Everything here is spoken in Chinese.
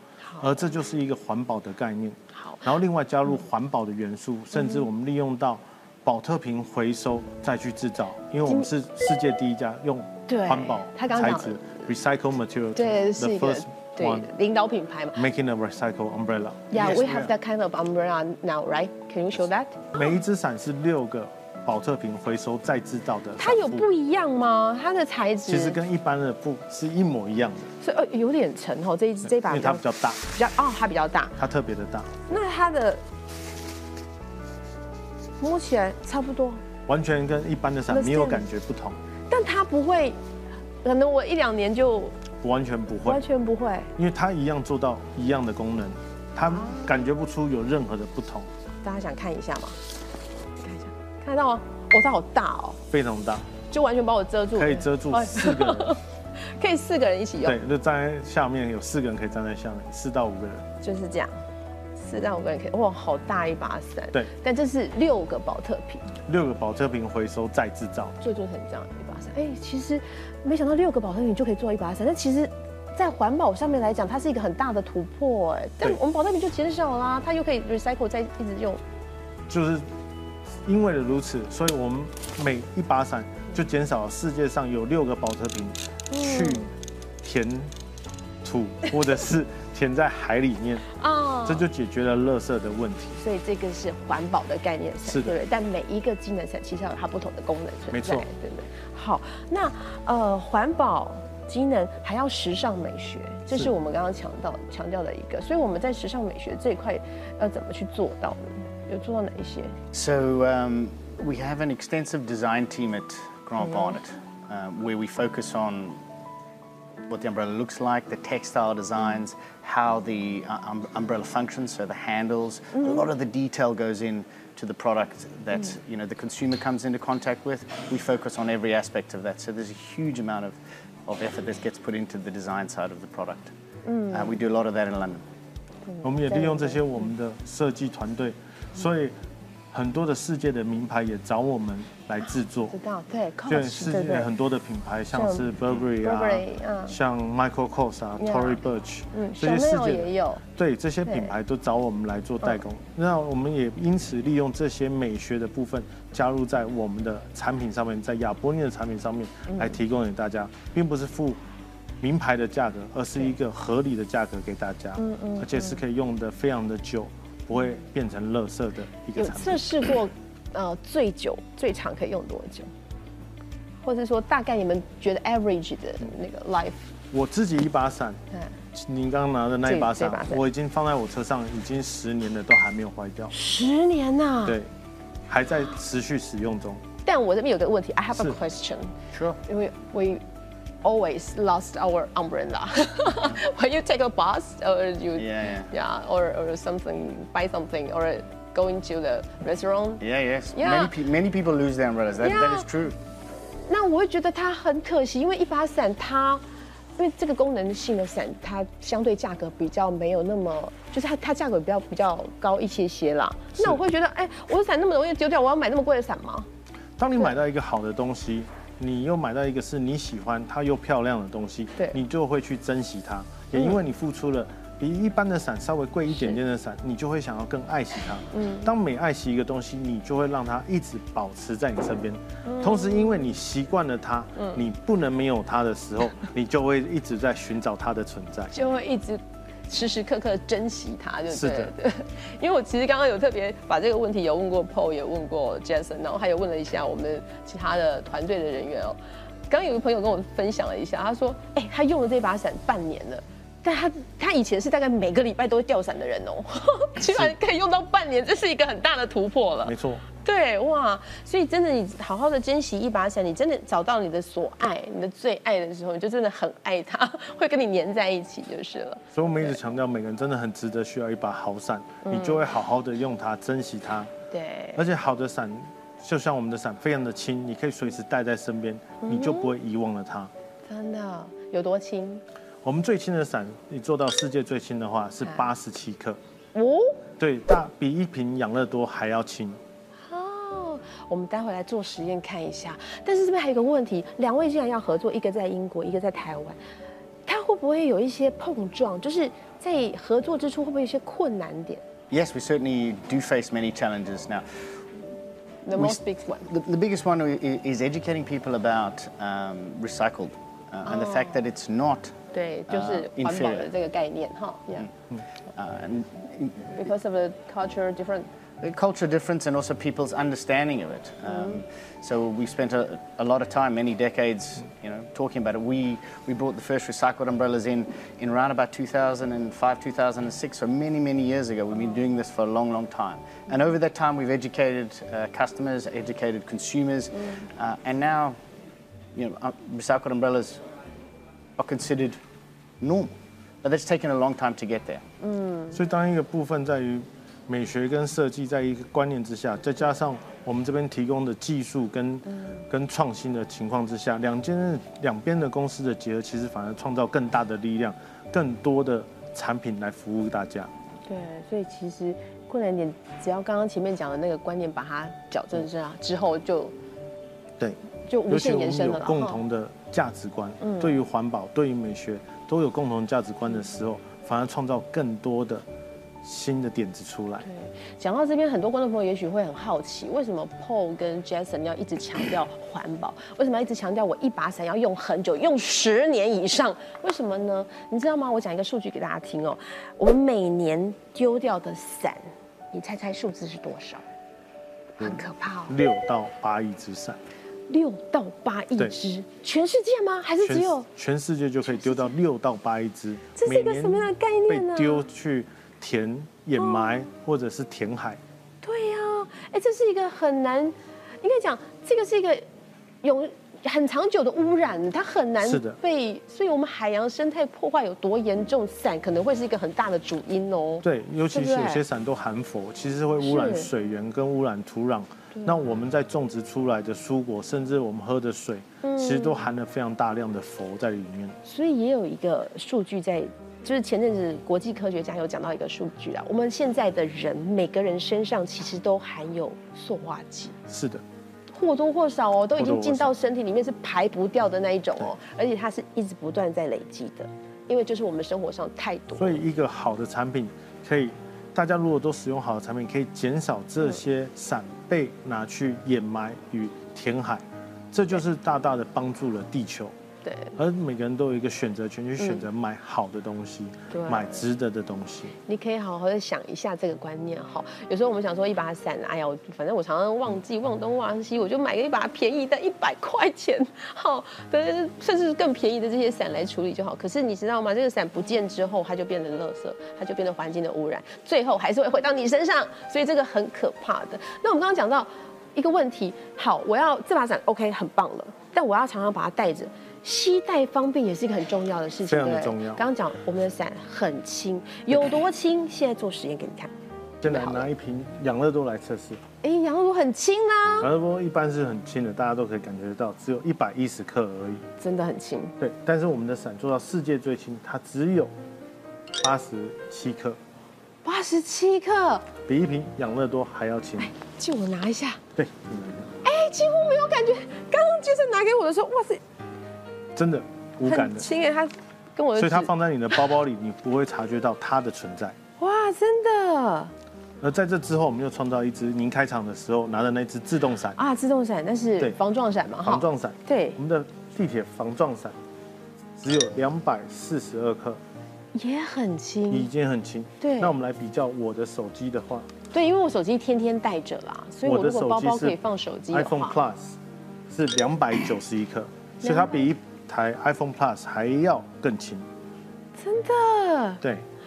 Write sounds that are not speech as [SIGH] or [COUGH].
而这就是一个环保的概念。好，然后另外加入环保的元素，甚至我们利用到保特瓶回收再去制造，因为我们是世界第一家用对环保他刚材讲质 recycle material，对，是 the 一个 first 对 one 领导品牌嘛。 making a recycle umbrella。 Yeah, Yes, we we have are. that kind of umbrella now, right? Can you show that? 每一只伞是六个保特瓶回收再制造的，它有不？一样吗？它的材质其实跟一般的布是一模一样的，所以呃有点沉哦，这一这一把因为比它较比较大，比较哦，它比较大。它特别的大，那它的摸起来差不多，完全跟一般的伞 Understand 没有感觉不同，但它不会，可能我一两年就完全不会完，全不会。因为它一样做到一样的功能，它感觉不出有任何的不同，大家想看一下吗？看一下，看得到吗？哦，它好大哦，非常大，就完全把我遮住了，可以遮住哎四个人， [LAUGHS] 可以四个人一起用，对，就站在下面有四个人可以站在下面，四到五个人，就是这样，四到五个人可以。哇，好大一把伞。对，但这是六个保特瓶，六个保特瓶回收再制造。做做成这样一把伞。哎，其实没想到六个保特瓶就可以做一把伞，但其实。在环保上面来讲，它是一个很大的突破哎，但对我们保特瓶就减少啦，它又可以 recycle 再一直用，就是因为了如此，所以我们每一把伞就减少了世界上有六个保特瓶去填土或者是填在海里面，啊这就解决了垃圾的问题。所以这个是环保的概念伞，是对的不对？但每一个机能伞其实它有它不同的功能存在，没错对不对？好，那呃，环保机能还要时尚美学，这是是我们刚刚强调强调的一个。所以我们在时尚美学这一块要怎么去做到呢？有做到哪一些？ So um, we have an extensive design team at Grant Mm-hmm. Barnett, um, where we focus on what the umbrella looks like, the textile designs, Mm-hmm. how the uh, um, umbrella functions, so the handles. Mm-hmm. A lot of the detail goes in to the product that you know the consumer comes into contact with. We focus on every aspect of that. So there's a huge amount of, of effort that gets put into the design side of the product. Mm. Uh, we do a lot of that in London. 我们也利用这些我们的设计团队，所以很多的世界的名牌也找我们来制作。知道对对，Coach 世对不界对？很多的品牌，像是 Burberry 啊 Burberry，嗯，像 Michael Kors 啊 Yeah ，Tory Burch，嗯这些世，Chanel 界也有对这些对嗯品牌都找我们来做代工。那我们也因此利用这些美学的部分，加入在我们的产品上面，在亚波尼的产品上面嗯来提供给大家，并不是付。名牌的价格，而是一个合理的价格给大家，嗯嗯，而且是可以用的非常的久，不会变成垃圾的一个有产品测。试过，呃，最久最长可以用多久？或者说大概你们觉得 average 的那个 life？我自己一把伞，嗯您刚刚拿的那一把伞这这把，伞我已经放在我车上已经十年了，都还没有坏掉，十年呐、对，还在持续使用中。但我这边有个问题，I have a 是 question， Sure. 因为我 always lost our umbrella. [LAUGHS] when you take a bus or you Yeah, yeah. or, or something buy something or going to the restaurant. Yeah, yes. Yeah. Many, pe- many people lose their umbrellas. That, that Yeah. is true. 那我会觉得它很可惜，因为一把伞它，因为这个功能性的伞，它相对价格比较没有那么，就是它它价格比较比较高一些些啦。那我会觉得，哎，我的伞那么容易丢掉，我要买那么贵的伞吗？当你买到一个好的东西，你又买到一个是你喜欢它又漂亮的东西，对你就会去珍惜它。也因为你付出了比一般的伞稍微贵一点点的伞，你就会想要更爱惜它。嗯，当每爱惜一个东西，你就会让它一直保持在你身边。同时，因为你习惯了它，你不能没有它的时候，你就会一直在寻找它的存在。就会一直时时刻刻珍惜它，就对是的对， [LAUGHS] 因为我其实刚刚有特别把这个问题有问过 Paul，也问过 Jason，然后还有问了一下我们其他的团队的人员哦。刚有个朋友跟我分享了一下，他说：“哎、他用了这把伞半年了。”但他他以前是大概每个礼拜都会掉伞的人哦， [LAUGHS] 居然可以用到半年，这是一个很大的突破了没。错。对，哇，所以真的，你好好的珍惜一把伞，你真的找到你的所爱，你的最爱的时候，你就真的很爱它，会跟你粘在一起就是了。所以我们一直强调，每个人真的很值得需要一把好伞，你就会好好的用它，珍惜它。对，而且好的伞，就像我们的伞，非常的轻，你可以随时带在身边，你就不会遗忘了它。真的有多轻我们最轻的伞，你做到世界最轻的话是啊八十七克，哦。对，大比一瓶养乐多还要轻。哦，我们待会来做实验看一下。但是这边还有一个问题，两位既然要合作，一个在英国，一个在台湾，它会不会有一些碰撞？就是在合作之初会不会有一些困难点 Yes, we certainly do face many challenges now. ？The We- most big one. The, the biggest one i- i- is educating people about um, recycled uh, and the fact that it's not. 对，就是呃环保的 inferior 这个概念哈。Yeah. 嗯呃 Uh, n- Because of the culture different. the culture difference and also people's understanding of it. Um, so we spent a, a lot of time, many decades, you know, talking about it. We we brought the first recycled umbrellas in in around about 2005, 2006. So many, many years ago, we've been doing this for a long, long time. And over that time, we've educated uh, customers, educated consumers, uh, and now, you know, uh, recycled umbrellas are considered normal. But that's taken a long time to get there. 所以当一个部分在于美学跟设计在一个观念之下，再加上我们这边提供的技术跟、跟创新的情况之下，两间两边的公司的结合，其实反而创造更大的力量，更多的产品来服务大家。对，所以其实困难点，只要刚刚前面讲的那个观念把它矫正之后，之后就对，就无尤其限我延们伸有了啦。共哈嗯同的价值观，对于环保、对于美学都有共同价值观的时候，反而创造更多的新的点子出来。对讲到这边，很多观众朋友也许会很好奇，为什么 Paul 跟 Jason 要一直强调环保？为什么要一直强调我一把伞要用很久，用十年以上？为什么呢？你知道吗？我讲一个数据给大家听哦，我们每年丢掉的伞，你猜猜数字是多少？很可怕哦，六到八亿之伞，六到八亿对只，全世界吗？还是只全有？全世界就可以丢到六到八亿只，这是一个什么样的概念呢哦被丢去填掩埋或者是填海，对呀、哎，这是一个很难，应该讲这个是一个有很长久的污染，它很难是的被，所以我们海洋生态破坏有多严重，伞可能会是一个很大的主因哦。对，尤其是对有些伞都含氟，其实会污染是水源跟污染土壤。那我们在种植出来的蔬果，甚至我们喝的水，嗯其实都含了非常大量的氟在里面。所以也有一个数据在，就是前阵子国际科学家有讲到一个数据啊，我们现在的人每个人身上其实都含有塑化剂。是的，或多或少哦，都已或多经或进到少身体里面是排不掉的那一种哦，而且它是一直不断在累积的，因为就是我们生活上太多了。所以一个好的产品可以，大家如果都使用好的产品，可以减少这些伞被拿去掩埋与填海，这就是大大的帮助了地球。对，而每个人都有一个选择权，去选择买好的东西，对买值得的东西。你可以好好的想一下这个观念哈。有时候我们想说一把伞，哎呀，我反正我常常忘记忘东忘西，我就买个一把便宜的，一百块钱，好，但是甚至更便宜的这些伞来处理就好。可是你知道吗？这个伞不见之后，它就变成垃圾，它就变成环境的污染，最后还是会回到你身上，所以这个很可怕的。那我们刚刚讲到一个问题，好，我要这把伞 OK 很棒了，但我要常常把它带着。携带方便也是一个很重要的事情，非常对的不对重要刚刚讲我们的伞很轻，有多轻？现在做实验给你看。先来拿一瓶养乐多来测试。哎，羊乳很轻啊，养乐多一般是很轻的，大家都可以感觉得到，只有一百一十克而已。真的很轻。对，但是我们的伞做到世界最轻，它只有八十七克，八十七克，比一瓶养乐多还要轻。借我拿一下。对，你们哎，几乎没有感觉。刚刚杰森拿给我的时候，哇塞，真的无感很的，轻哎，他跟我的所以它指放在你的包包里，你不会察觉到它的存在。哇，真的而在这之后，我们又创造一支您开场的时候拿的那支自动伞，啊，自动伞，但是对防撞伞嘛，哈防撞伞。对我们的地铁防撞伞只有两百四十二克，也很已轻。经很轻。嗯对那我们来比较我的手机的话，对，因为我手机天天带着啦，所以我的如果包包是可以放手机的 iPhone 话， Plus 是两百九十一克，所以它比一台 iPhone Plus 还要更轻。真的。对，